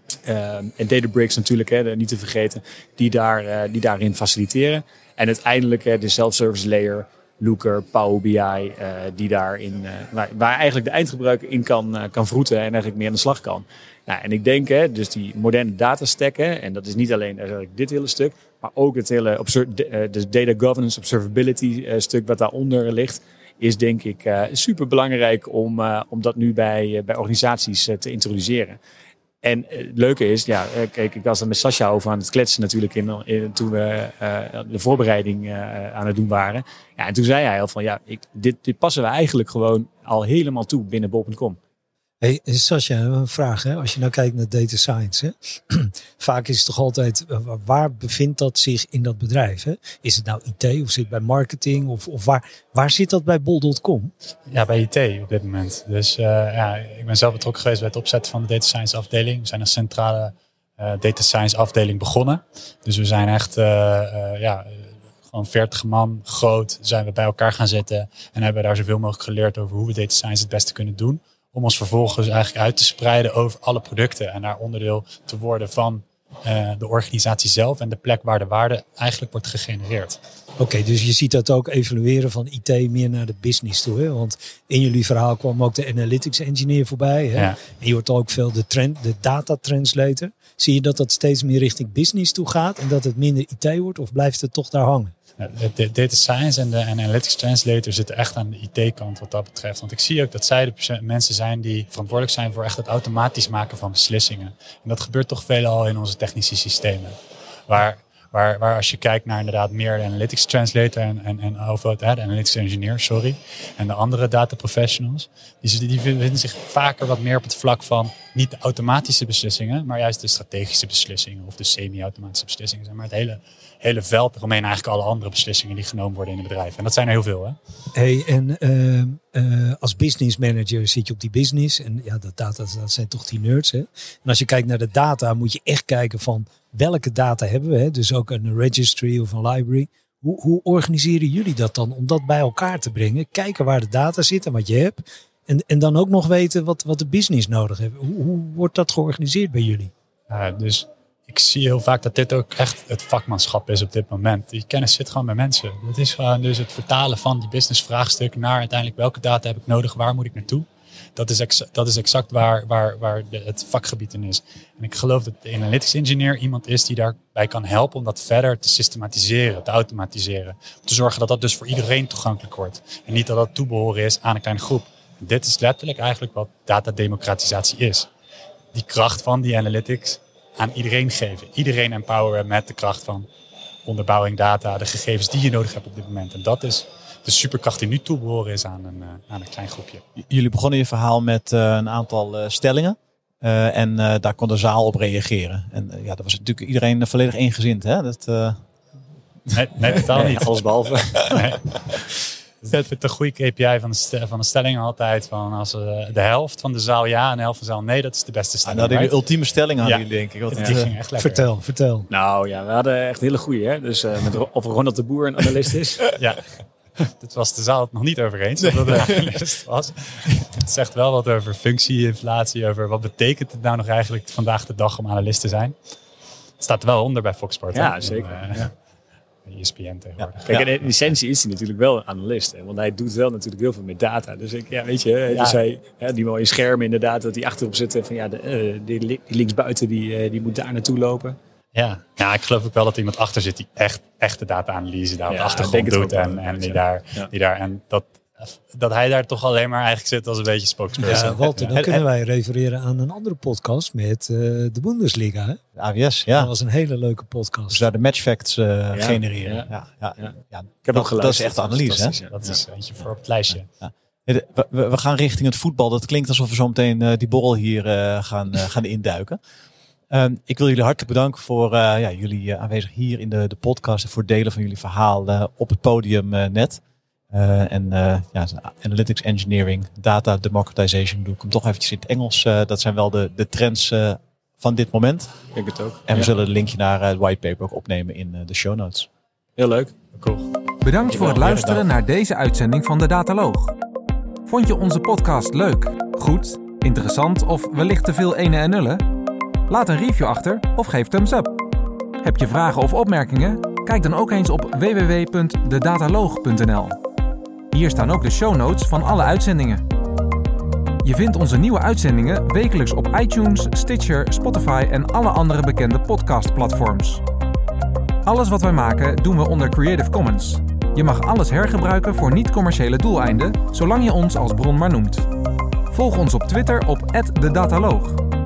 en Databricks natuurlijk, hè, niet te vergeten, die, daar, die daarin faciliteren. En uiteindelijk de self-service layer, Looker, Power BI, uh, die daarin, uh, waar, waar, eigenlijk de eindgebruiker in kan, uh, kan vroeten en eigenlijk meer aan de slag kan. Nou, en ik denk, hè, dus die moderne datastack, hè, en dat is niet alleen eigenlijk dit hele stuk, maar ook het hele de data governance, observability stuk wat daaronder ligt, is denk ik super belangrijk om, om dat nu bij, bij organisaties te introduceren. En het leuke is, ja, kijk, ik was er met Sascha over aan het kletsen natuurlijk in, toen we uh, de voorbereiding aan het doen waren. Ja, en toen zei hij al van, ja, ik, dit, dit passen we eigenlijk gewoon al helemaal toe binnen bol.com. Hey, een vraag. Hè? Als je nou kijkt naar data science. Hè? Vaak is het toch altijd, eh, waar bevindt dat zich in dat bedrijf? Hè? Is het nou IT of zit het bij marketing? Of, of waar, waar zit dat bij bol.com? Ja, bij IT op dit moment. Dus uh, ja, ik ben zelf betrokken geweest bij het opzetten van de data science afdeling. We zijn een centrale uh, data science afdeling begonnen. Dus we zijn echt, uh, ja, gewoon 40 man groot zijn we bij elkaar gaan zitten. En hebben daar zoveel mogelijk geleerd over hoe we data science het beste kunnen doen om ons vervolgens eigenlijk uit te spreiden over alle producten en daar onderdeel te worden van uh, de organisatie zelf en de plek waar de waarde eigenlijk wordt gegenereerd. Oké, dus je ziet dat ook evalueren van IT meer naar de business toe. Hè? Want in jullie verhaal kwam ook de analytics engineer voorbij. Hè? Ja. En je hoort ook veel de, trend, de data translator. Zie je dat dat steeds meer richting business toe gaat en dat het minder IT wordt of blijft het toch daar hangen? De data science en de analytics translator zitten echt aan de IT-kant wat dat betreft. Want ik zie ook dat zij de mensen zijn die verantwoordelijk zijn voor echt het automatisch maken van beslissingen. En dat gebeurt toch veelal in onze technische systemen. Waar, waar, waar als je kijkt naar inderdaad meer de analytics translator en, en, en de analytics engineer, sorry, en de andere data professionals, die, die vinden zich vaker wat meer op het vlak van niet de automatische beslissingen, maar juist de strategische beslissingen of de semi-automatische beslissingen. Maar het hele hele veld eromheen eigenlijk alle andere beslissingen die genomen worden in het bedrijf. En dat zijn er heel veel. Hè? Hey, en uh, uh, als business manager zit je op die business. En ja, dat, data, dat zijn toch die nerds. Hè? En als je kijkt naar de data, moet je echt kijken van welke data hebben we. Hè? Dus ook een registry of een library. Hoe, hoe organiseren jullie dat dan om dat bij elkaar te brengen? Kijken waar de data zit en wat je hebt. En, en dan ook nog weten wat, wat de business nodig heeft. Hoe, hoe wordt dat georganiseerd bij jullie? Uh, dus ik zie heel vaak dat dit ook echt het vakmanschap is op dit moment. Die kennis zit gewoon bij mensen. Het is gewoon dus het vertalen van die business vraagstuk naar uiteindelijk welke data heb ik nodig, waar moet ik naartoe. Dat is, dat is exact waar, waar, waar de, het vakgebied in is. En ik geloof dat de analytics engineer iemand is die daarbij kan helpen om dat verder te systematiseren, te automatiseren. Om te zorgen dat dat dus voor iedereen toegankelijk wordt. En niet dat dat toebehoren is aan een kleine groep. Dit is letterlijk eigenlijk wat datademocratisatie is. Die kracht van die analytics aan iedereen geven. Iedereen empoweren met de kracht van onderbouwing, data, de gegevens die je nodig hebt op dit moment. En dat is de superkracht die nu toebehoren is aan een, uh, aan een klein groepje. Jullie begonnen je verhaal met uh, een aantal uh, stellingen. Uh, en uh, daar kon de zaal op reageren. En uh, ja, dat was natuurlijk iedereen volledig eengezint. Hè? Dat, nee, nee, totaal Nee, niet. alles behalve. Nee. Dat vind ik een goede KPI van de, st- van de stelling altijd. Van als eh, de helft van de zaal ja en de helft van de zaal nee, dat is de beste en stelling. dan hadden right? jullie ultieme stelling aan Ja. jullie, denk ik. Die ging echt lekker. Vertel, vertel. Nou ja, we hadden echt hele goede. Hè? Dus eh, met Ro- of Ronald de Boer een analist is. Ja. Dit was de zaal het nog niet over eens. omdat het een analist was. Het zegt wel wat over functie-inflatie. Over wat betekent het nou nog eigenlijk vandaag de dag om analist te zijn. Het staat er wel onder bij Fox Sport. hè? Ja, zeker. Eh, Ja. ESPN tegenwoordig. Kijk, en in essentie is hij natuurlijk wel een analist. Hè? Want hij doet wel natuurlijk heel veel met data. Dus ik, ja, weet je, dus hij, die mooie schermen inderdaad, dat die achterop zitten van ja, de, eh, die, li- die linksbuiten die, eh, die moet daar naartoe lopen. Ja. ja, ik geloof ook wel dat er iemand achter zit die echt echte data-analyse daar op de achtergrond doet. En, en die, daar, die daar, en dat, dat hij daar toch alleen maar eigenlijk zit als een beetje spokesperson. Ja, Walter, dan En- kunnen en- wij refereren aan een andere podcast met eh, de Bundesliga. Hè? de AWS, ja. Dat was een hele leuke Dus podcast. daar de matchfacts eh genereren. ja. Ja. Ja, ja. Ja. Ik dat, heb ook dat geluisterd. is echt analyse, hè? Dat is eentje voor op het lijstje. We, we- we gaan richting het voetbal. Dat klinkt alsof we zo meteen eh, die borrel hier eh, gaan, gaan induiken. Ehm, ik wil jullie hartelijk bedanken voor eh, ja, jullie aanwezig hier in de, de podcast. En voor het delen van jullie verhaal op het podium eh, net. Eh, en eh, ja, analytics engineering, data democratization doe ik hem toch eventjes in het Engels. Eh, dat zijn wel de, de trends eh, van dit moment. Ik denk het ook. En we Ja. zullen een linkje naar eh, het whitepaper ook opnemen in eh, de show notes. Heel leuk. Cool. Bedankt voor het luisteren naar deze uitzending van de Dataloog. Vond je onze podcast leuk, goed, interessant of wellicht te veel ene en nullen? Laat een review achter of geef thumbs up. Heb je vragen of opmerkingen? Kijk dan ook eens op www.dedataloog.nl. Hier staan ook de show notes van alle uitzendingen. Je vindt onze nieuwe uitzendingen wekelijks op iTunes, Stitcher, Spotify en alle andere bekende podcastplatforms. Alles wat wij maken doen we onder Creative Commons. Je mag alles hergebruiken voor niet-commerciële doeleinden, zolang je ons als bron maar noemt. Volg ons op Twitter op @dedataloog.